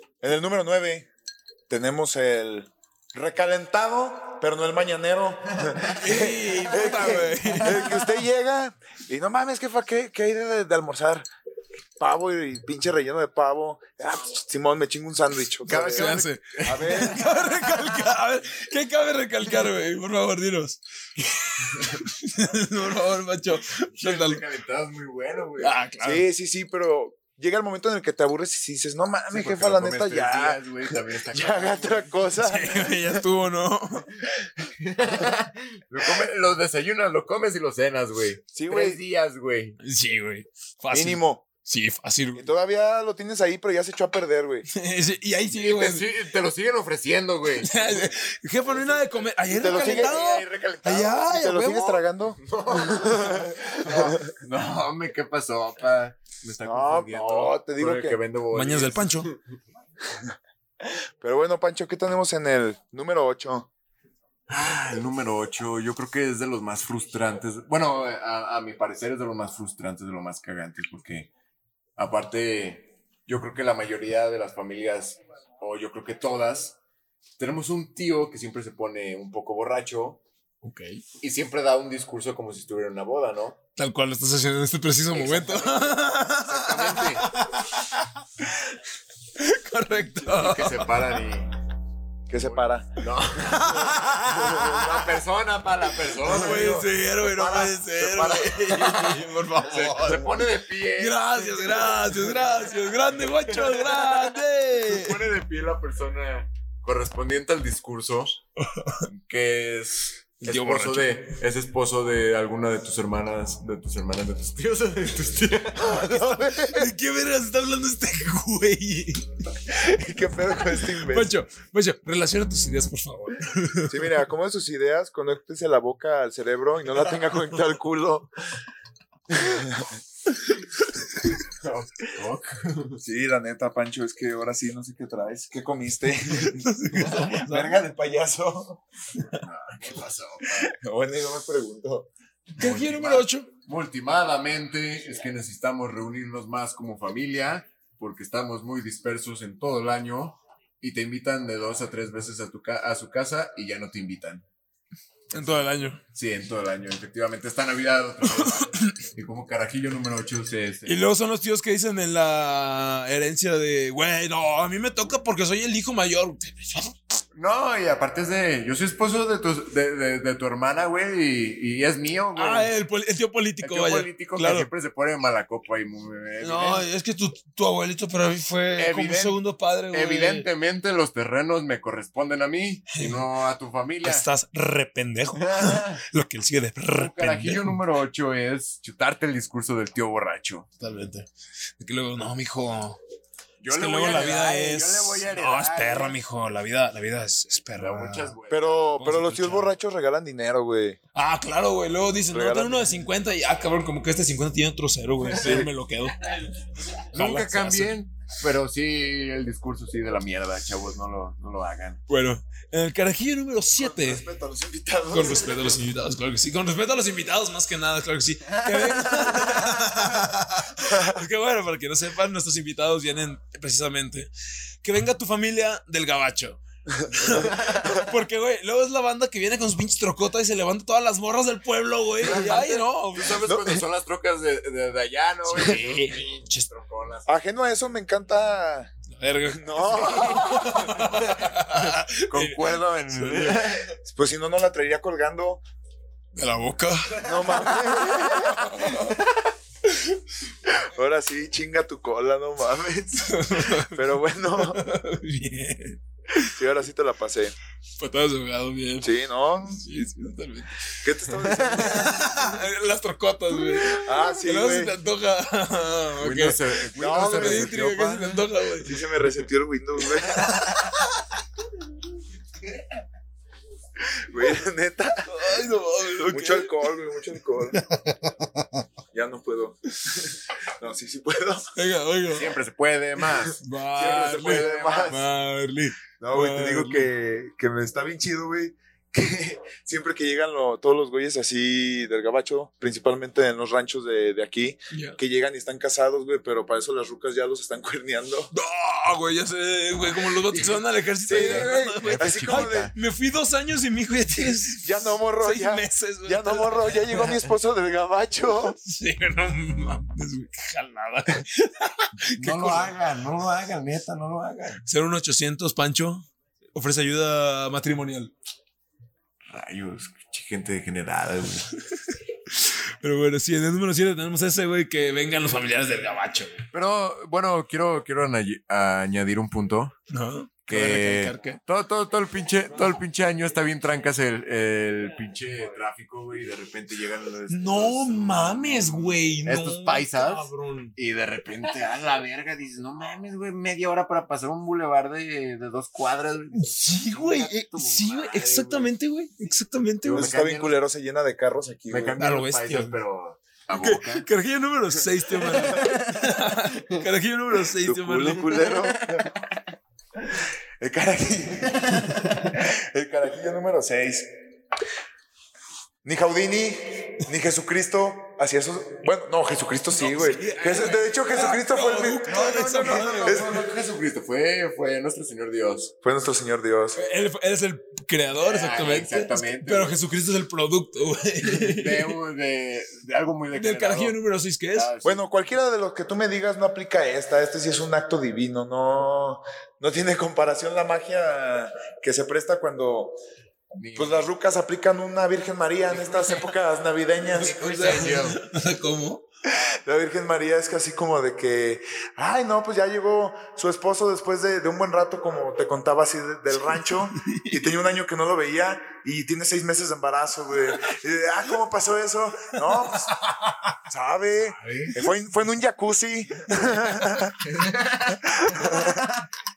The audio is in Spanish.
en el número 9 tenemos el recalentado, pero no el mañanero. puta, el, que, el que usted llega y no mames, ¿qué, fue? ¿Qué, qué hay de, de almorzar? Pavo y, pinche relleno de pavo. Ah, pues, Simón, me chingo un sándwich. otra Cabe- vez. cabe- Véanse. A ver, Cabe recalcar, a ver, ¿qué cabe recalcar, güey? Por favor, dinos. Por favor, macho. El calentado es muy bueno, güey. Ah, claro. sí, sí, sí, pero llega el momento en el que te aburres y dices, no mames, Porque jefa, lo la comes neta, tres ya. días, güey, también está Ya haga otra cosa. Sí, güey, ya estuvo, ¿no? Lo, come- lo desayunas, lo comes y lo cenas, güey. Sí, Tres güey. días, güey. Sí, güey. Fácil. Mínimo. Sí, fácil, Y güey. todavía lo tienes ahí, pero ya se echó a perder, güey. Sí, Y ahí sigue, Pues güey. Te, sig- te lo siguen ofreciendo, güey. Jefe, no hay nada de comer. Ayer Te lo sigue- recalentado. Ahí recalentado. Allá, ¿Y ya te lo huevo. sigues tragando? No, hombre, ¿qué pasó, pa? Me está No, confundiendo. no, te digo con el que- vendo bolis. Mañas del Pancho. Pero bueno, Pancho, ¿qué tenemos en el número 8? Ah, el número 8, yo creo que es de los más frustrantes. Bueno, a, a mi parecer es de los más frustrantes, de los más cagantes, porque aparte, yo creo que la mayoría de las familias, o yo creo que todas, tenemos un tío que siempre se pone un poco borracho Ok. y siempre da un discurso como si estuviera en una boda, ¿no? Tal cual lo estás haciendo en este preciso momento. Exactamente. Correcto. que se paran y. ¿Qué se para? No. la persona, para la persona. No puede amigo. ser, güey. No Separa, puede ser, separa. güey. Por Se, se favor. pone de pie. Gracias, gracias, gracias. Grande, guacho, Se grande. pone de pie la persona correspondiente al discurso. Que es. El tío esposo borracho. de, es esposo de alguna de tus hermanas, de tus hermanas, de tus tíos, de tus tías. ¿De qué vergas está hablando este güey? ¿Qué pedo con este imbécil? Pancho, Pancho, relaciona tus ideas, por favor. Sí, mira, como sus ideas, conéctese la boca al cerebro y no la tenga conectada al culo. Sí, la neta, Pancho, es que ahora sí no sé qué traes. ¿Qué comiste? Verga de payaso. ¿Qué pasó? Bueno, yo me pregunto. Cajillo número 8. Multimadamente, es que necesitamos reunirnos más como familia porque estamos muy dispersos en todo el año y te invitan de dos a tres veces a, tu ca- a su casa y ya no te invitan. En todo el año. Sí, en todo el año, efectivamente. Está Navidad otra vez. y como carajillo número 8 se... se- Y luego son los tíos que dicen en la herencia de, güey, no, a mí me toca porque soy el hijo mayor. Ah, No, y aparte es de... Yo soy esposo de tu, de, de- de tu hermana, güey, y, y es mío, güey. Ah, el, poli- el tío El político, tío vaya. político claro. que siempre se pone mala copa y muy... No, es que tu, tu abuelito para mí fue como un Evidente- segundo padre, güey. Evidentemente los terrenos me corresponden a mí y no a tu familia. Estás rependejo. Lo que él sigue de Tu carajillo rependejo. número 8 es chutarte el discurso del tío borracho. Totalmente. Y que luego, no, mijo. Yo es que le luego voy a la heredar, vida eh, es. Yo le voy a heredar, no, es perra, eh. mijo. La vida, la vida es, es perra. Pero muchas, güey. Pero, Vamos pero a los tíos escuchar. borrachos regalan dinero, güey. Ah, claro, güey. Luego dicen, no, Regálame. tengo uno de 50 y, ah, cabrón, como que este 50 tiene otro cero, güey. Sí. Me lo quedo. Nunca Ojalá se hace. cambien, pero sí el discurso sí de la mierda, chavos, no lo, no lo hagan. Bueno, en el carajillo número 7. Respeto a los invitados. Con respeto a los invitados, claro que sí. Con respeto a los invitados, más que nada, claro que sí. Que venga- Qué bueno, para que no sepan, nuestros invitados vienen precisamente. Que venga tu familia del gabacho. Porque, güey, luego es la banda que viene con su pinche trocota y se levanta todas las morras del pueblo, güey. Y, Ay, no. ¿Tú sabes cuando son las trocas de, de, de allá, no? güey? Pinches troconas. Ajeno a eso me encanta. La verga. No. Concuerdo en... Pues si no, no la traería colgando. De la boca. No mames. Ahora sí, chinga tu cola, no mames. Pero bueno, Bien. sí, ahora sí te la pasé. Patadas de ahogado, bien. Sí, ¿no? Sí, sí, totalmente. ¿Qué te estaba diciendo? Ah, eh, Las trocotas, güey. Ah, sí, Que luego se güey. te antoja. Windows Ok. se- Windows se No, güey. Me di resentió, intriga, pa. casi me antoja, güey. Sí, se me resentió el Windows, güey. Güey, la neta. Ay, no mames, ok. Mucho alcohol, güey, mucho alcohol. Ya no puedo. No, sí, sí puedo. Venga, venga. Siempre se puede más. Ah, Siempre se Marley. puede más. Marley. No, güey, te digo que, que me está bien chido, güey. Que siempre que llegan lo- todos los güeyes así del gabacho, principalmente en los ranchos de, de aquí, Ya. que llegan y están casados, güey, pero para eso las rucas ya los están cuerneando. No, güey, ya sé, güey, como los vatos que se van al ejército. Sí, y- güey, güey. Así como de, Me fui dos años y mi hijo ya tienes. ya no morro, seis ya, meses, güey. ya no morro, ya llegó mi esposo del gabacho. Sí, no mames, güey, qué jalada. Qué No lo cosa. hagan, no lo hagan, neta, no lo hagan. 01800, Pancho. Ofrece ayuda matrimonial. Rayos, pinche gente degenerada, güey. Pero bueno, sí, en el número 7 tenemos ese, güey, que vengan los familiares del gabacho. güey. Pero bueno, quiero, quiero añadi- añadir un punto. ¿No? Que Recalcar que- todo, todo, todo, el pinche, todo el pinche año está bien trancas el, el pinche tráfico, güey. Y de repente llegan los. No mames, güey. no, Estos paisas. cabrón. Y de repente, a la verga, dices, no mames, güey, media hora para pasar un bulevar de, de dos cuadras, güey. Sí, güey. eh, tu Sí, güey. madre, Exactamente, güey. Exactamente, Pues Me güey. está bien cambian- culero, se llena de carros aquí, Me güey. cambian A lo los bestia, güey. paisas, pero a boca. Carajillo número 6, tío Marley. Carajillo número 6, Tu tío culo Marley. culero. El carajillo. El carajillo número 6. Ni Jaudini, ni Jesucristo hacía eso. Bueno, no, Jesucristo sí, güey. Jes- de hecho, Jesucristo fue Ah, el mismo. esa madre, Es- No, no, Jesucristo, fue, fue nuestro Señor Dios. Fue nuestro Señor Dios. Él, él es el creador, Ah, exactamente. exactamente, Pero güey. Jesucristo es el producto, güey. De, de, de algo muy Del degenerado. carajillo número 6, ¿qué es? Ah, sí. Bueno, cualquiera de los que tú me digas no aplica esta. Este sí es un acto divino. No, no tiene comparación la magia que se presta cuando Ni- pues, las rucas aplican una Virgen María en estas épocas navideñas. O sea, ¿Cómo? La Virgen María es casi como de que, ay, no, pues ya llegó su esposo después de, de un buen rato, como te contaba así, de- del rancho, y tenía un año que no lo veía, y tiene seis meses de embarazo, güey. Y de, ah, ¿cómo pasó eso? No, pues, sabe. Fue, en- fue en un jacuzzi.